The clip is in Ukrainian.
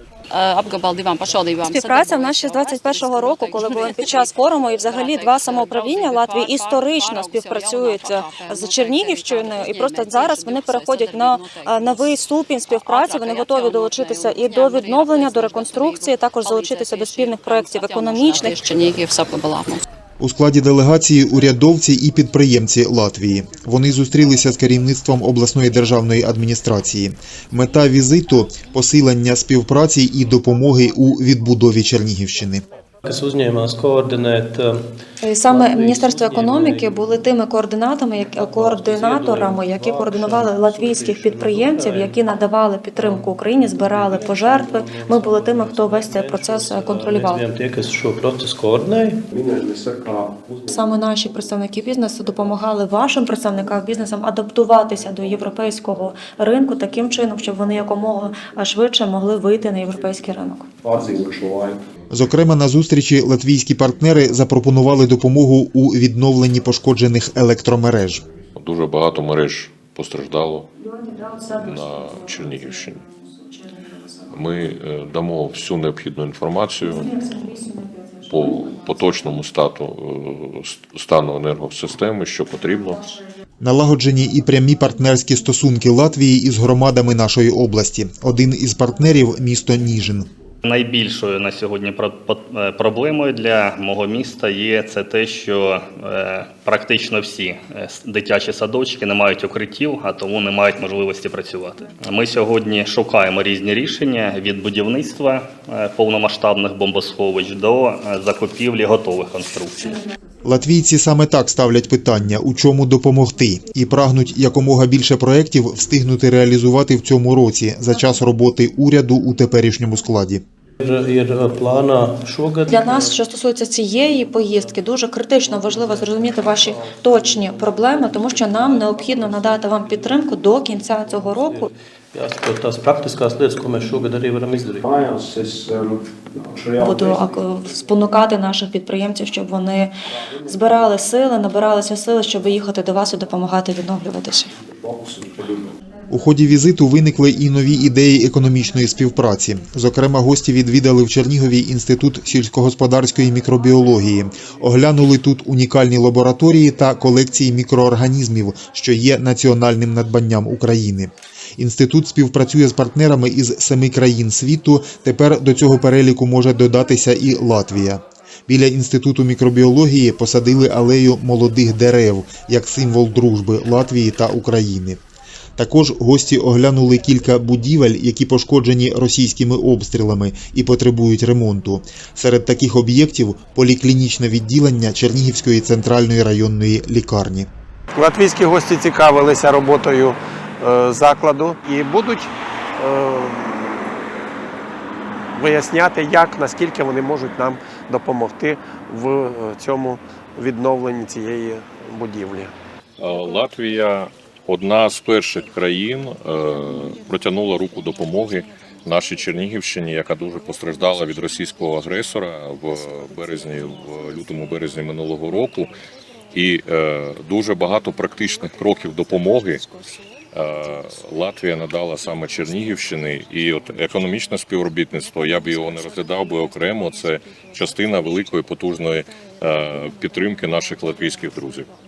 divām. Співпраця в нас ще з 21-го року, коли були під час форуму, і взагалі два самоуправління Латвії історично співпрацюють е, з Чернігівщиною, і просто зараз вони переходять на е, новий ступінь співпраці. Вони готові долучитися і до відновлення, до реконструкції, також залучитися до спільних проєктів економічних. Чернігів. У складі делегації урядовці і підприємці Латвії. Вони зустрілися з керівництвом обласної державної адміністрації. Мета візиту посилення співпраці і допомоги у відбудові Чернігівщини. Kas uzņēmās koordinēt uh, Саме Міністерство економіки були тими координатами, як- координаторами, які координували латвійських підприємців, які надавали підтримку Україні, збирали пожертви. Ми були тими, хто весь цей процес е, контролював. Саме наші представники бізнесу допомагали вашим представникам бізнесам адаптуватися до європейського ринку таким чином, щоб вони якомога швидше могли вийти на європейський ринок. Зокрема, на зустрічі латвійські партнери запропонували допомогу у відновленні пошкоджених електромереж. Дуже багато мереж постраждало на Чернігівщині. Ми е, дамо всю необхідну інформацію по поточному стату, е, стану енергосистеми, що потрібно. Налагоджені і прямі партнерські стосунки Латвії із громадами нашої області. Один із партнерів місто Ніжин. Найбільшою на сьогодні е, проблемою для мого міста є це те, що е, практично всі е, дитячі садочки не мають укриттів, а тому не мають можливості працювати. Ми сьогодні шукаємо різні рішення від будівництва повномасштабних бомбосховищ до закупівлі готових конструкцій. Латвійці саме так ставлять питання, у чому допомогти, і прагнуть якомога більше проєктів встигнути реалізувати в цьому році за час роботи уряду у теперішньому складі. Для нас, що стосується цієї поїздки, дуже критично важливо зрозуміти ваші точні проблеми, тому що нам необхідно надати вам підтримку до кінця цього року. Jāsaprot tās praktiskās lietas, ko mēs šogad arī varam izdarīt. Um, Буду ак- спонукати наших підприємців, щоб вони збирали сили, набиралися сили, щоб їхати до вас і допомагати відновлюватися. У ході візиту виникли і нові ідеї економічної співпраці. Зокрема, гості відвідали в Чернігові інститут сільськогосподарської мікробіології, оглянули тут унікальні лабораторії та колекції мікроорганізмів, що є національним надбанням України. Інститут співпрацює з партнерами із семи країн світу. Тепер до цього переліку може додатися і Латвія. Біля інституту мікробіології посадили алею молодих дерев як символ дружби Латвії та України. Також гості оглянули кілька будівель, які пошкоджені російськими обстрілами і потребують ремонту. Серед таких об'єктів поліклінічне відділення Чернігівської центральної районної лікарні. Латвійські гості цікавилися роботою закладу і будуть е, виясняти, як наскільки вони можуть нам допомогти в е, цьому відновленні цієї будівлі. Е, Латвія одна з перших країн е, протягнула руку допомоги нашій Чернігівщині, яка дуже постраждала від російського агресора в березні, в лютому березні минулого року. І е, дуже багато практичних кроків допомоги е, Латвія надала саме Чернігівщини, і от економічне співробітництво, я б його не розглядав би окремо. Це частина великої потужної е, підтримки наших латвійських друзів.